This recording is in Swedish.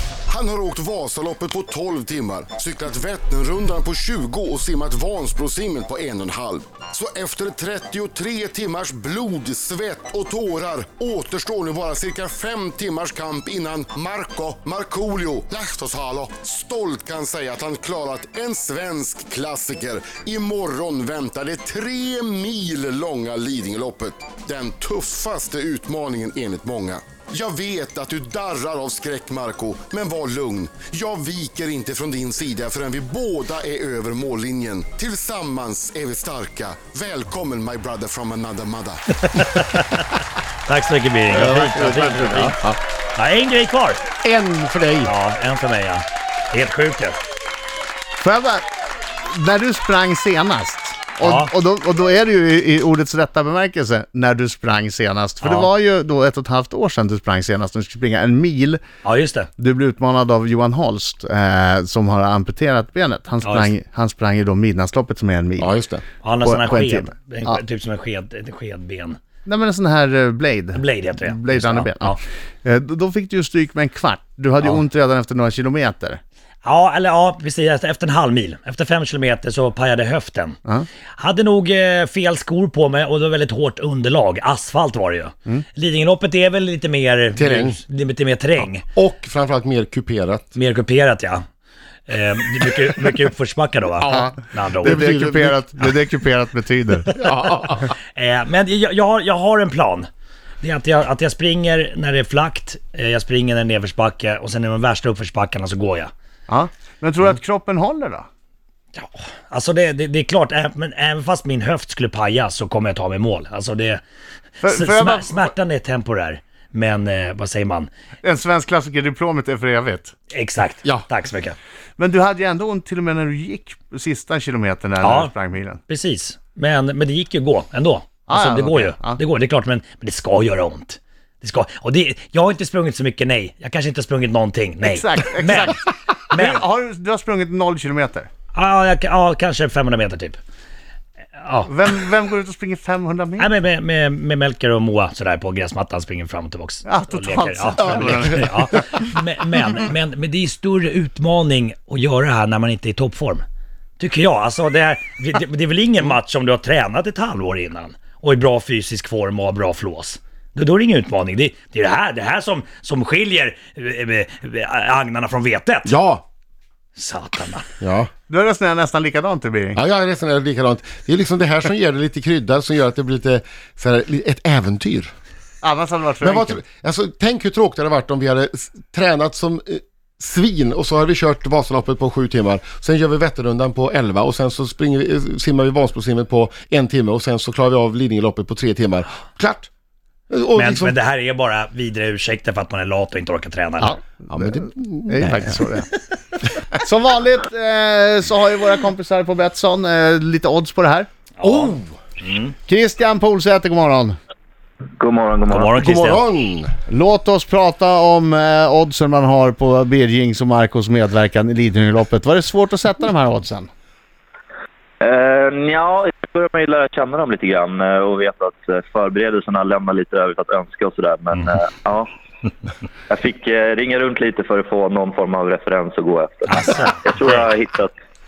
Han har åkt Vasaloppet på 12 timmar, cyklat Vätternrundan på 20 och simmat Vansbrosimmet på en och en halv. Så efter 33 timmars blod, svett och tårar återstår nu bara cirka 5 timmars kamp innan Marco Markoolio Lahtosalo stolt kan säga att han klarat en svensk klassiker. Imorgon väntar det tre mil långa Lidingöloppet. Den tuffaste utmaningen enligt många. Jag vet att du darrar av skräck, Marco, men var lugn. Jag viker inte från din sida förrän vi båda är över mållinjen. Tillsammans är vi starka. Välkommen, my brother from another mother. Tack så mycket Birgit. Fint, fint, fint. Ja, en grej kvar. En för dig. Ja, en för mig ja. Helt sjukt ju. Får jag bara, när du sprang senast, och, Ja. och, då, och då är det ju i, i ordets rätta bemärkelse, när du sprang senast. För det Ja. var ju då ett och ett halvt år sedan du sprang senast, när du skulle springa en mil. Ja, just det. Du blev utmanad av Johan Holst, eh, som har amputerat benet. Han sprang, han sprang ju då Midnattsloppet som är en mil. Ja, just det. Han har På- sådana på en sked, timme. en, Ja. typ som en sked, ett skedben. Nej men en sån här eh, Blade. Blade heter det. Blade Just det, runner ben. Ja. Eh, Då, då fick du ju stryk med en kvart. Du hade ju ont redan efter några kilometer. Ja, eller ja, precis. Efter en halv mil. Efter fem kilometer så pajade höften. Hade nog eh, fel skor på mig och det var väldigt hårt underlag. Asfalt var det ju. Lidingöloppet är väl lite mer... Terräng. Lite mer terräng. Och framförallt mer kuperat. Mer kuperat ja. Eh, det är mycket, mycket uppförsbackar då va? Ja. Med andra ord. Det är betyder- det kuperat, det är det kuperat betyder. Eh, men jag, jag, har, jag har en plan. Det är att jag, att jag springer när det är flackt, eh, jag springer när det är nedförsbacke och sen i de värsta uppförsbackarna så går jag. Ja. Men tror du att kroppen håller då? Ja, alltså det, det, det är klart, ä- men även fast min höft skulle paja så kommer jag ta mig i mål. Alltså det... s- får jag smär, bara- smärtan är temporär, men eh, vad säger man? En svensk klassiker-diplomet är för evigt. Exakt. Ja. Tack så mycket. Men du hade ju ändå ont till och med när du gick sista kilometern där när Ja. du sprang milen. Precis. Men, men det gick ju att gå ändå. Alltså, Ah, ja, det går okej. ju. Ja. Det går, det är klart. Men, men det ska göra ont. Det ska. Och det, jag har inte sprungit så mycket, nej. Jag kanske inte har sprungit någonting, nej. Exakt, exakt. Men, men Har du, du har sprungit noll kilometer. ja, jag, ja, kanske 500 meter typ. Ja. Vem, vem går ut och springer 500 meter? Nej, men med, med, med Melker och Moa sådär på gräsmattan springer fram och tillbaks. Ja, och totalt leker. sett. Ja, leker, ja. Men, men, men, men det är större utmaning att göra det här när man inte är i toppform. Tycker jag. Alltså, det, är, det, det är väl ingen match om du har tränat ett halvår innan och i bra fysisk form och har bra flås. Då, då är det ingen utmaning. Det, det är det här, det här som, som skiljer äh, agnarna från vetet. Ja! Satana. Ja. Du har resonerat nästan likadant du Birging. Ja, jag resonerar likadant. Det är liksom det här som ger det lite krydda, som gör att det blir lite, så här, li- ett äventyr. Annars hade det varit för Men vad, enkelt. tro- alltså, tänk hur tråkigt det hade varit om vi hade s- tränat som eh, svin och så hade vi kört Vasaloppet på sju timmar. Sen gör vi Vätternrundan på elva och sen så springer vi, eh, simmar vi Vansbrosimmet på en timme och sen så klarar vi av Lidingöloppet på tre timmar. Klart! Och Men, liksom- men det här är bara vidare ursäkter för att man är lat och inte orkar träna. ja, ja, men det, Det är ju faktiskt så det är. Som vanligt eh, så har ju våra kompisar på Betsson eh, lite odds på det här. oh, Christian Polsäter, god morgon. God morgon, God god morgon. morgon god Christian. morgon! Låt oss prata om eh, oddsen man har på Birgings och Marcos medverkan i Lidingöloppet. Var det svårt att sätta de här oddsen? Eh, ja, jag börjar man ju lära känna dem lite grann eh, och veta att eh, förberedelserna lämnar lite övrigt att önska och sådär. Men eh, Mm. ja, jag fick eh, ringa runt lite för att få någon form av referens att gå efter. Jag tror jag har hittat.